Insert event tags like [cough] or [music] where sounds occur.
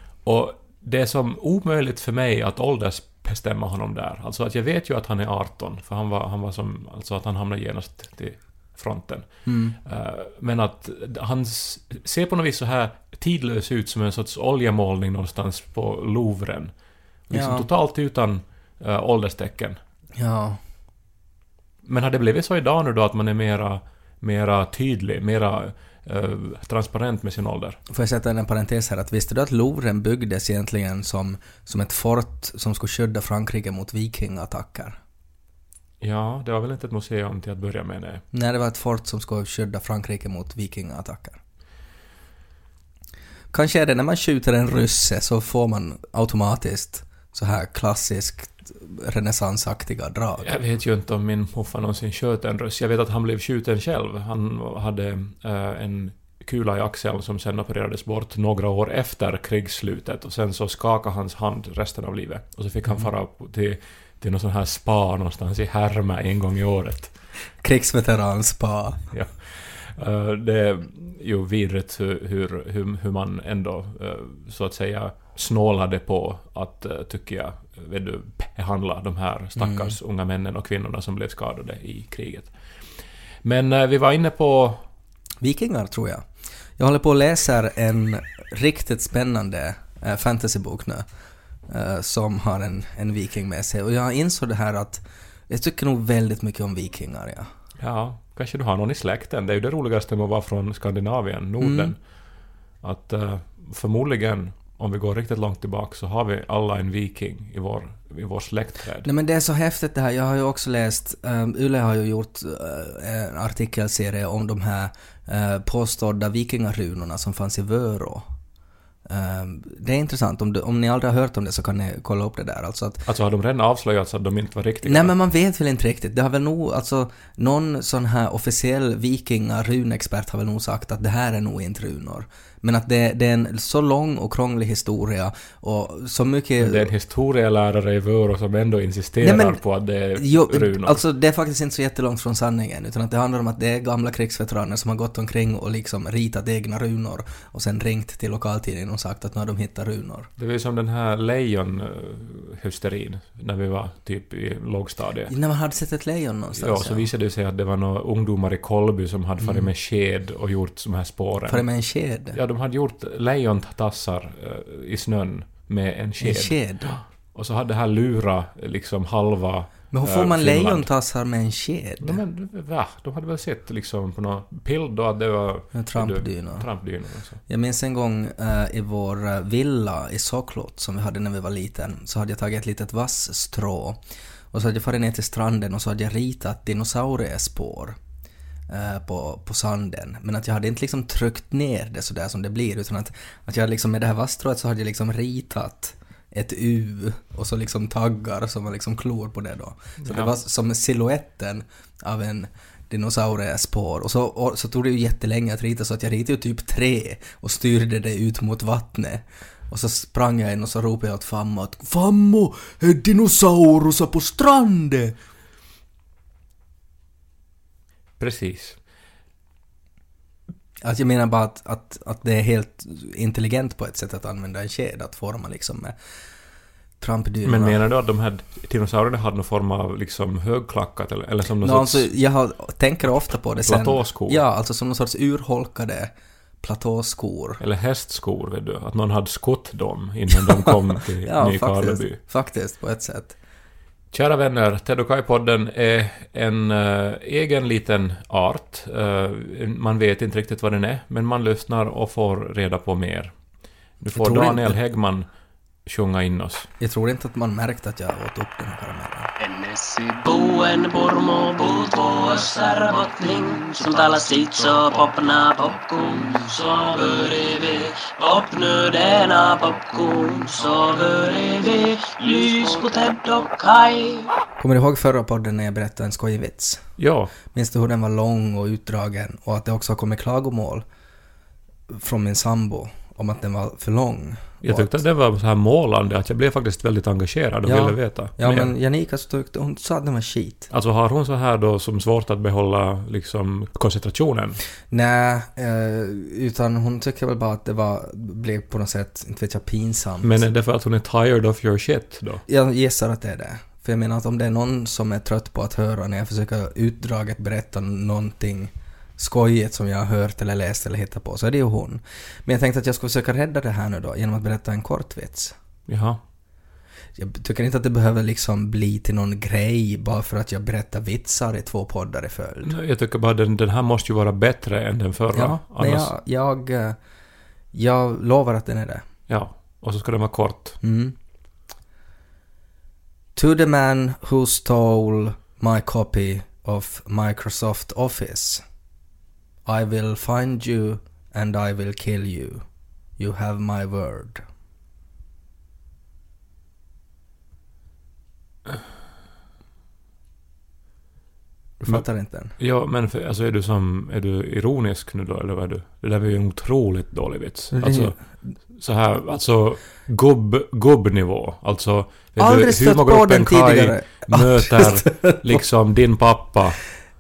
Och det är som omöjligt för mig att åldersbestämma honom där. Alltså att jag vet ju att han är 18, för han var, han var som... Alltså att han hamnade genast till fronten. Mm. Eh, Men att han s- ser på något vis så här tidlös ut som en sorts oljemålning någonstans på Louvren. Liksom Ja. totalt utan äh, ålderstecken. Ja. Men har det blivit så idag nu då att man är mera, mera tydlig, mera eh, transparent med sin ålder? Får jag sätta en parentes här? Att visste du att Louvren byggdes egentligen som, som ett fort som skulle skydda Frankrike mot vikingattacker? Ja, det var väl inte ett museum till att börja med, nej. Nej, det var ett fort som skulle skydda Frankrike mot vikingattacker. Kanske är det när man skjuter en rysse så får man automatiskt så här klassiskt renässansaktiga drag. Jag vet ju inte om min morfar någonsin sköt en ryss. Jag vet att han blev skjuten själv. Han hade eh, en kula i axeln som sen opererades bort några år efter krigsslutet. Och sen så skakade hans hand resten av livet. Och så fick han fara upp till, till någon sån här spa någonstans i Härma en gång i året. Krigsveteranspa. Ja. Eh, det är ju vidrigt hur, hur, hur, hur man ändå eh, så att säga snålade på att, eh, tycker jag, vet du, behandla de här stackars Mm. unga männen och kvinnorna som blev skadade i kriget. Men eh, vi var inne på... Vikingar, tror jag. Jag håller på och läser en riktigt spännande eh, fantasybok nu eh, som har en, en viking med sig. Och jag insåg det här att jag tycker nog väldigt mycket om vikingar, ja. Ja, kanske du har någon i släkten. Det är ju det roligaste med att vara från Skandinavien, Norden. Mm. Att eh, förmodligen, om vi går riktigt långt tillbaka, så har vi alla en viking i vår, i vår släktträd. Nej men det är så häftigt det här. Jag har ju också läst, um, Yle har ju gjort eh, en artikelserie om de här eh, påstådda vikingarunorna som fanns i Vörå. Ehm, det är intressant, om, du, om ni aldrig har hört om det så kan ni kolla upp det där. Alltså att Alltså har de redan avslöjat så att de inte var riktiga? Nej men man vet väl inte riktigt. Det har väl nog, alltså någon sån här officiell vikingarunexpert har väl nog sagt att det här är nog inte runor. Men att det, det är en så lång och krånglig historia och så mycket... Det är en historielärare i Vörå som ändå insisterar Eh, Nej, men- på att det är Jo, runor. alltså det är faktiskt inte så jättelångt från sanningen utan att det handlar om att det är gamla krigsveteraner som har gått omkring och liksom ritat egna runor och sen ringt till lokaltidningen och och sagt att nu har de hittat runor. Det var ju som den här lejonhysterin eh, när vi var typ i lågstadiet. När man hade sett ett lejon någonstans. Ja, så visade det sig att det var några ungdomar i Kolby som hade farit med sked och gjort de här spåren. För det Mm. med en sked. Ja, de hade gjort lejontassar eh, i snön med en sked. en sked. Och så hade det här lura liksom halva... Men hur eh, får man Finland. lejontassar med en sked? Ja, men va? De hade väl sett liksom på någon bild då att det var... Med trampdynor. Trampdynor och så. Jag minns en gång eh, i vår eh, villa i Soklot som vi hade när vi var liten, så hade jag tagit ett litet vassstrå och så hade jag farit ner till stranden och så hade jag ritat dinosauriespår eh, på, på sanden. Men att jag hade inte liksom tryckt ner det sådär som det blir utan att, att jag liksom med det här vasstrået så hade jag liksom ritat ett U och så liksom taggar som var liksom klor på det då. Så det Ja. var som siluetten av en dinosauriespår. Och så, och så tog det ju jättelänge att rita så att jag ritade ju typ tre och styrde det ut mot vattnet. Och så sprang jag in och så ropade jag åt Fammo att Fammo! är Dinosaurusar på stranden! Precis. Att jag menar bara att, att, att det är helt intelligent på ett sätt att använda en sked, att forma liksom med trampdynorna. Men menar du att de här dinosaurierna hade någon form av liksom högklackat eller, eller som någon Nå, sorts... alltså, jag har, tänker ofta på det sen. Platåskor. Ja, alltså som någon sorts urholkade platåskor. Eller hästskor, vet du. Att någon hade skott dem innan de [laughs] kom till Ja, faktiskt, Nykarleby. faktiskt på ett sätt. Kära vänner, Tedokaj-podden är en eh, egen liten art. Eh, man vet inte riktigt vad den är, men man lyssnar och får reda på mer. Nu får tror Daniel inte- Häggman sjunga in oss. Jag tror inte att man märkt att jag åt upp den här karamellen. Enessi boen pormo puutvoa sarvotning. Sun talassit so popna popkum. So vörevi popnödena popkum. So vörevi lysku teddokai. Kommer du ihåg förra podden när jag berättade en skojig vits? Ja, Minns du hur den var lång och utdragen och att det också har kommit klagomål från min sambo om att den var för lång? jag Och tyckte att det var så här målande, att jag blev faktiskt väldigt engagerad och Ja. ville veta. Ja, mer. men Janika så tyckte, hon sa att den var skit. Alltså har hon så här då som svårt att behålla liksom koncentrationen? Nej, eh, utan hon tycker väl bara att det var, blev på något sätt, inte vet jag, pinsamt. Men är det för att hon är tired of your shit då? Jag gissar att det är det. För jag menar att om det är någon som är trött på att höra när jag försöker utdraget berätta någonting skojigt som jag har hört eller läst eller hittat på, så är det ju hon. Men jag tänkte att jag skulle försöka rädda det här nu då genom att berätta en kort vits. Jaha. Jag tycker inte att det behöver liksom bli till någon grej bara för att jag berättar vitsar i två poddar i följd. Nej, Jag tycker bara den, den här måste ju vara bättre än den förra. Ja, men Annars- jag, jag, eh, jag lovar att den är det. ja. Och så ska den vara kort. Mm. To the man who stole my copy of Microsoft Office. I will find you and I will kill you. You have my word. Du Men- fattar inte den? Ja, men för, alltså är du som... Är du ironisk nu då, eller vad är du? Det där var ju en otroligt dålig vits. Det- Alltså, så här, alltså... Gubb, gubbnivå. Alltså... vet du, Aldrig stött på humorgruppen den Kai tidigare. möter liksom din pappa.